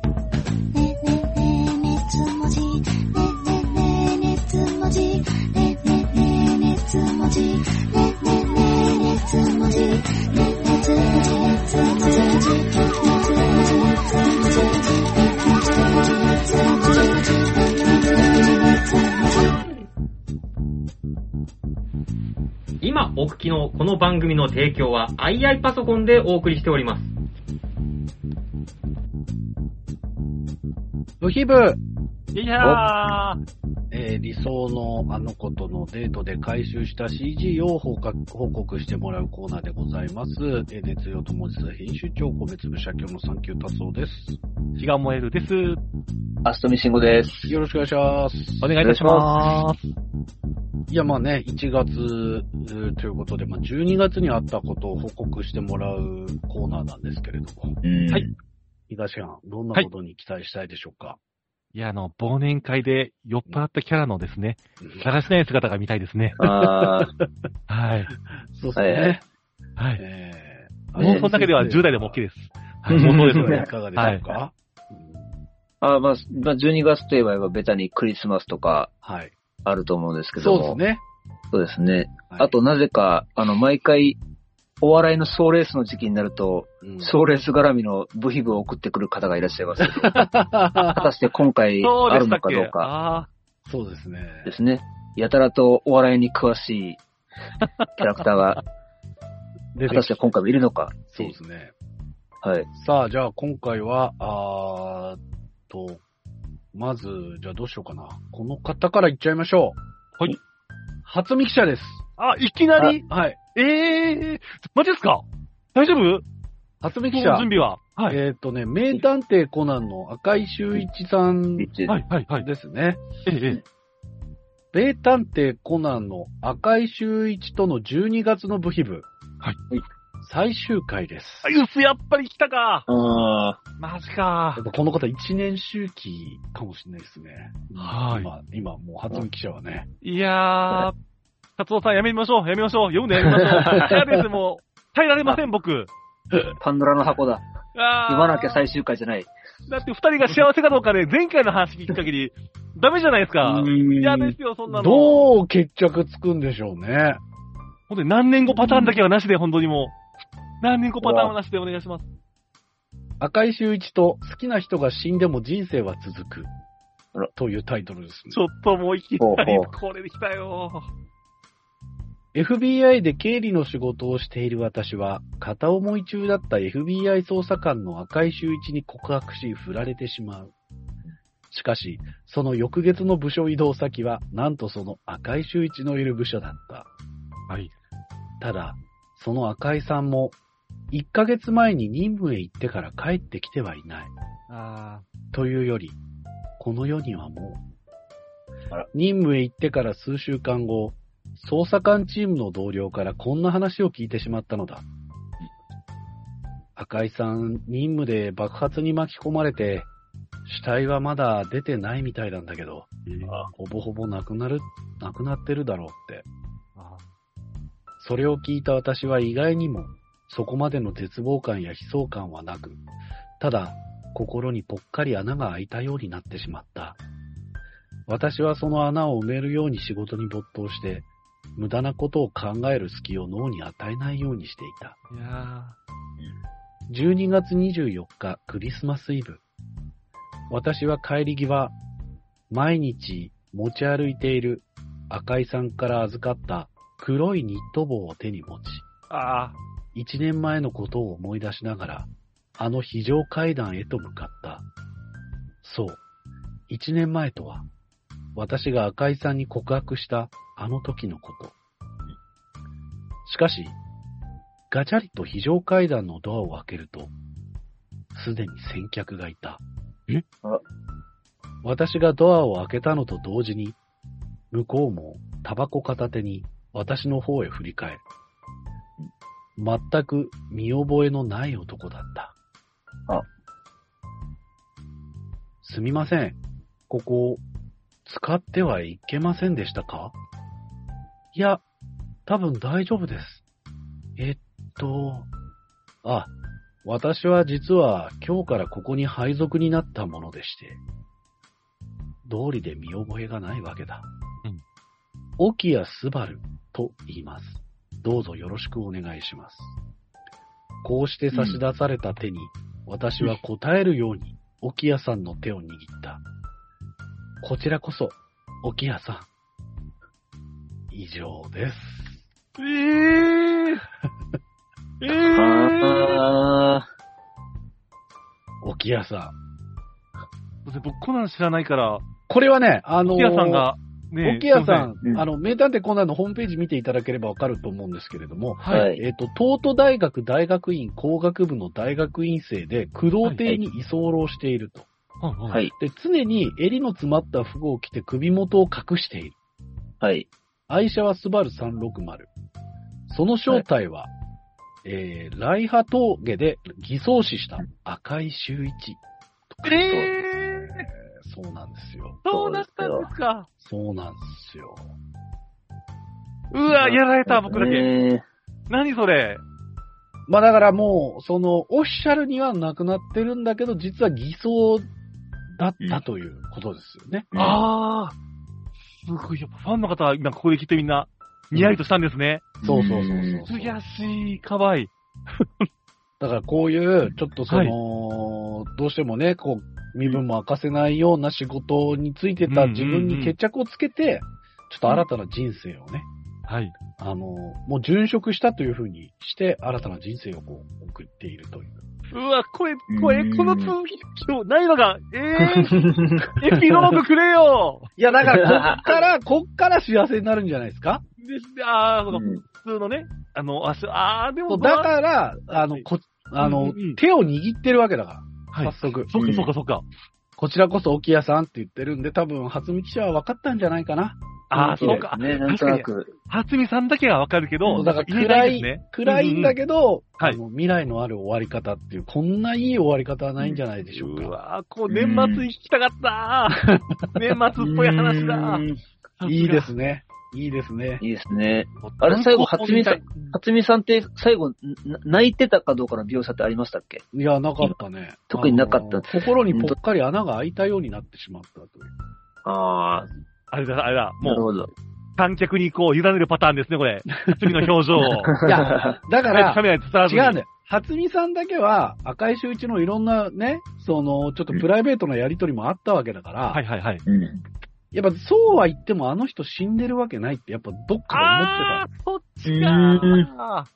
えねつもじ。ねえねえねえねつもじ。ねえねえねえねつもじ。ねえねえねえねつもじ。ねえねつもじねつもじねつもじねつもじねつもじ。今お聞きのこの番組の提供は II パソコンでお送りしております。ブヒブ、いやーえー理想のあの子とのデートで回収した CG を報告報告してもらうコーナーでございます。えー熱量と文字数編集長、米粒社協の三級達夫です。血が燃えるです。アストミシンゴです。よろしくお願いします。お願いいたします。いや、まあね、1月うーということで、まあ、12月にあったことを報告してもらうコーナーなんですけれども、うんはい。東山、どんなことに期待したいでしょうか、いや、あの、忘年会で酔っ払ったキャラのですね、だらしない姿が見たいですね。あーはい。そうですはいはいね。はい。え妄想だけでは10代でも OK です。 はい、妄想ですのいで。かがでしょうか、あー、まあ、まあ、12月といえば、ベタにクリスマスとかうんはい。あると思うんですけそどうでも。す。ね。そうですね。はいあ、と、なぜか、あの、毎回、お笑いの総レースの時期になると、うん総レース絡みの部品部を送ってくる方がいらっしゃい ますけど、果たして今回そうあでるしたっのかけどうかあ そうです ね。ですね。やたらとお笑いに詳 しいキャラクターが、出果てたきして今回もいるのか。そうですね。はい。さあ、じゃあ今回は、あーっと、まず、じゃあどうしようかな。この方からいっちゃいましょう。はい。初見記者です。ーあ、いきなりはい。ええー、マジですか大丈夫初見記準者。備は。はい。えーっとね、名探偵コナンの赤井秀一さんで一はい、はい、はい。すね。えええ名探偵コナンの赤井秀一との12月の部品部。はい。最終回です。え。うす、やっぱり来たか。あマジかやっ。ぱこの方一年周期かもしれないですね。はい今、今もう初見記者はね。いやー、達夫さんやめましょう、やめましょう。読んでやめましょう。 嫌です、もう。耐えられません、僕。ーパンドラの箱だ。あ言わなきゃ最最終回じゃない。だって二人が幸せかどうかね、前回の話聞く限り、ダメじゃないですか。嫌ですよ、そんなの。うどう決着つくんでしょうね。ほんで何年後パターンだけはなしで、本当にもう。何年後パターンはなしでお願いします。赤井秀一と好きな人が死んでも人生は続くあら。というタイトルですちょっともういきほうなりほうこれできたよ。ね。FBI で経理の仕事をしている私は、片思い中だった FBI 捜査官の赤井秀一に告白し、振られてしまう。しかし、その翌月の部署移動先は、なんとその赤井秀一のいる部署だった。はい。ただ、その赤井さんも、1ヶ月前に任務へ行ってから帰ってきてはいない。あというより、この世にはもあらう、任務へ行ってから数週間後、捜査官チームの同僚からこんな話を聞いてしまったのだ。赤井さん、任務で爆発に巻き込まれて、死体はまだ出てないみたいなんだけど、ほぼほぼなくなる、なくなってるだろうって。あ。それを聞いた私は意外にも、そこまでの絶望感や悲壮感はなく、ただ、心にぽっかり穴が開いたようになってしまった。私はその穴を埋めるように仕事に没頭して、無駄なことを考える隙を脳に与えないようにしていた。いや12月24日クリスマスイブ。私は帰り際、毎日持ち歩いている赤井さんから預かった黒いニット帽を手に持ち、ー。 ああ。一年前のことを思い出しながら、あの非常階段へと向かった。そう、一年前とは、私が赤井さんに告白したあの時のこと。しかし、ガチャリと非常階段のドアを開けると、すでに先客がいた。えあ私がドアを開けたのと同時に、向こうもタバコ片手に私の方へ振り返る。全く見覚えのない男だった。あすみません。ここ、使ってはいけませんでしたかいや、多分大丈夫です。えっと、あ、私は実は今日からここに配属になったものでして、道理で見覚えがないわけだ。うん。沖谷すばると言います。どうぞよろしくお願いします。こうして差し出された手に、私は答えるように、沖谷さんの手を握った。こちらこそ、沖谷さん。以上です。えー、えー、あ沖谷さん。僕コナン知らないから、これはね、あのー沖谷さんが、ね、沖谷さん、うんあの、名探偵コナンのホームページ見ていただければわかると思うんですけれども、ーはい。えっ、と、東都大学大学院工学部の大学院生で、工藤邸に居候していると。は。はいい。で、常に襟の詰まった服を着て首元を隠している。はい。愛車はスバル360。その正体は、えー、ライハ峠で偽装死した赤井秀一。えー、そうなんですよ。そうだったんですか。そうなんですよ。うわ、やられた、僕だけ。ね何それ。まあだからもう、その、オフィシャルにはなくなってるんだけど、実は偽装だったということですよね。えああ。すごい、やっぱファンの方は今ここで聞いてみんな、にやりとしたんですね。そうそうそうそうそう。悔しい、かわいい。だからこういう、ちょっとその、どうしてもね、こう、身分も明かせないような仕事についてたうん自分に決着をつけて、ちょっと新たな人生をね、はい。あの、もう殉職したというふうにして、新たな人生をこう、送っているという。うわ、これ、んこれ、この続き、今日、ないわが、え ー、エピローグくれよいや、だから、こっから、こっから幸せになるんじゃないですかでああ、その、うん普通のね、あの、あし、あーでそも、うだから、あの、こ、あうんのうんうん、手を握ってるわけだかはら、い早。速。そっかそっかそっか。こちらこそ沖屋さんって言ってるんで、多分、初見記者は分かったんじゃないかな。ああ、そそううかか。。ね、なんとなく。初見さんだけはわかるけそど、うだから言えないです暗ね。暗いんだけど、うんうんはあいの未来のある終わり方っていう、こんないい終わり方はないんじゃないでしょううか。わーこう、年末に聞きたかったー年末っぽい話だうんいいで。すね。いいですね。いいですね。さすがあれ最後初見さんう初見さんって最後、な泣いてたかどうかの描写ってありましたっけいや、なかったね。特になかったあの心にぽっかり穴が開いたようになってしま ったという。ああ、あれだ、あれだ、なるもう、ほど。観客にこう、委ねるパターンですね、これ。初見の表 情を。いや、だから カ、メラに伝わらず違に。うんだよ。初見さんだけは、赤井秀一のいろんなね、その、ちょっとプライベートなやりとりもあったわけだから、はいはいはい。うん。やっぱそうは言ってもあの人死んでるわけないって、やっぱどっかで思ってあー、そっちうんた。か